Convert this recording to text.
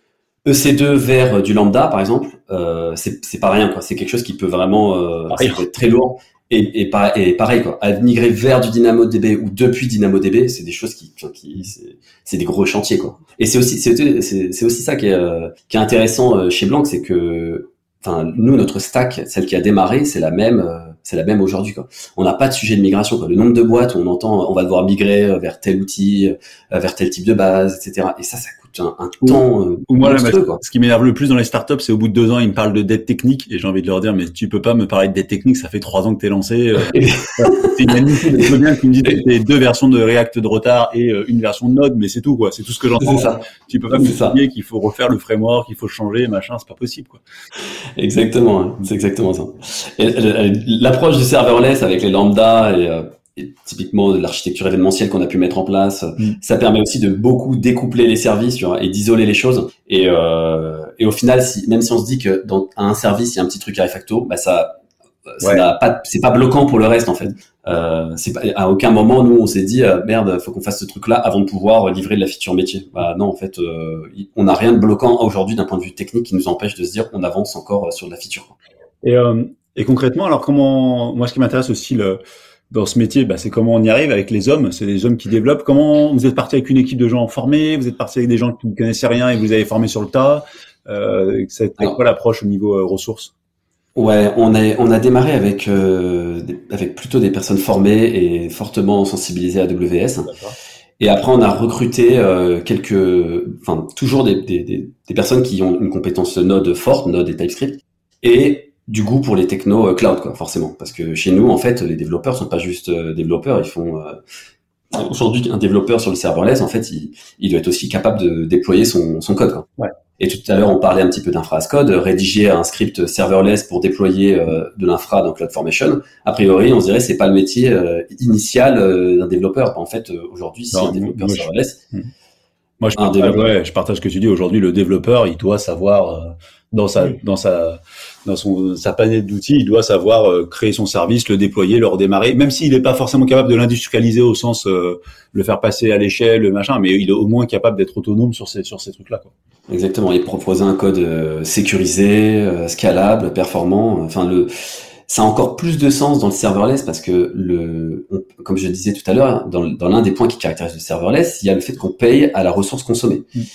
EC2 vers euh, du lambda, par exemple, euh, c'est pas rien, quoi. C'est quelque chose qui peut vraiment euh, être très lourd. Et, et, et, pareil, quoi. À migrer vers du DynamoDB ou depuis DynamoDB, c'est des choses qui, qui c'est des gros chantiers, quoi. Et c'est aussi, c'est aussi ça qui est, euh, qui est intéressant chez Blanc, c'est que enfin nous notre stack, celle qui a démarré, c'est la même, euh, c'est la même aujourd'hui quoi. On n'a pas de sujet de migration quoi. Le nombre de boîtes, on entend, on va devoir migrer euh, vers tel outil, euh, vers tel type de base, etc. Et ça, ça coûte un, un temps. Euh, moi, ce qui m'énerve le plus dans les startups, c'est au bout de deux ans, ils me parlent de dette technique et j'ai envie de leur dire, mais tu peux pas me parler de dette technique, ça fait trois ans que t'es lancé. c'est inadmissible. Je veux bien que tu me dises deux versions de React de retard et une version de Node, mais c'est tout quoi. C'est tout ce que j'entends. Tu peux pas me dire qu'il faut refaire le framework, qu'il faut changer, machin, c'est pas possible quoi. Exactement, hein. c'est exactement ça. L'approche du serverless avec les lambda et, euh, typiquement de l'architecture événementielle qu'on a pu mettre en place, mm. ça permet aussi de beaucoup découpler les services et d'isoler les choses. Et, euh, et au final, si, même si on se dit que dans un service il y a un petit truc à facto, bah ça ça pas c'est pas bloquant pour le reste en fait euh, c'est pas à aucun moment nous on s'est dit euh, merde faut qu'on fasse ce truc là avant de pouvoir livrer de la feature métier bah non en fait euh, on n'a rien de bloquant aujourd'hui d'un point de vue technique qui nous empêche de se dire qu'on avance encore sur de la feature et euh, et concrètement, alors comment, moi, ce qui m'intéresse aussi le, dans ce métier, bah, c'est comment on y arrive avec les hommes. C'est les hommes qui développent. Comment vous êtes parti avec une équipe de gens formés? Vous êtes parti avec des gens qui ne connaissaient rien et vous avez formé sur le tas? Euh, c'est quoi l'approche au niveau euh, ressources? Ouais, on a on a démarré avec euh, avec plutôt des personnes formées et fortement sensibilisées à AWS. Et après, on a recruté euh, quelques, enfin toujours des, des, des, des personnes qui ont une compétence Node forte, Node et TypeScript, et du goût pour les technos euh, cloud, quoi, forcément. Parce que chez nous, en fait, les développeurs sont pas juste euh, développeurs, ils font euh, aujourd'hui un développeur sur le serverless, en fait, il, il, doit être aussi capable de déployer son, son code. Quoi. Ouais. Et tout à l'heure, on parlait un petit peu d'infra code, rédiger un script serverless pour déployer de l'infra dans CloudFormation. A priori, on se dirait c'est pas le métier initial d'un développeur. En fait, aujourd'hui, si un développeur serverless, hmm. Moi, je partage, ouais, je partage ce que tu dis. Aujourd'hui, le développeur, il doit savoir euh, dans sa dans sa dans son sa panette d'outils, il doit savoir euh, créer son service, le déployer, le redémarrer, même s'il n'est pas forcément capable de l'industrialiser au sens euh, le faire passer à l'échelle, le machin, mais il est au moins capable d'être autonome sur ces sur ces trucs-là. Exactement. Il proposer un code sécurisé, scalable, performant. Enfin le ça a encore plus de sens dans le serverless parce que le, comme je disais tout à l'heure, dans, dans l'un des points qui caractérise le serverless, il y a le fait qu'on paye à la ressource consommée. Mm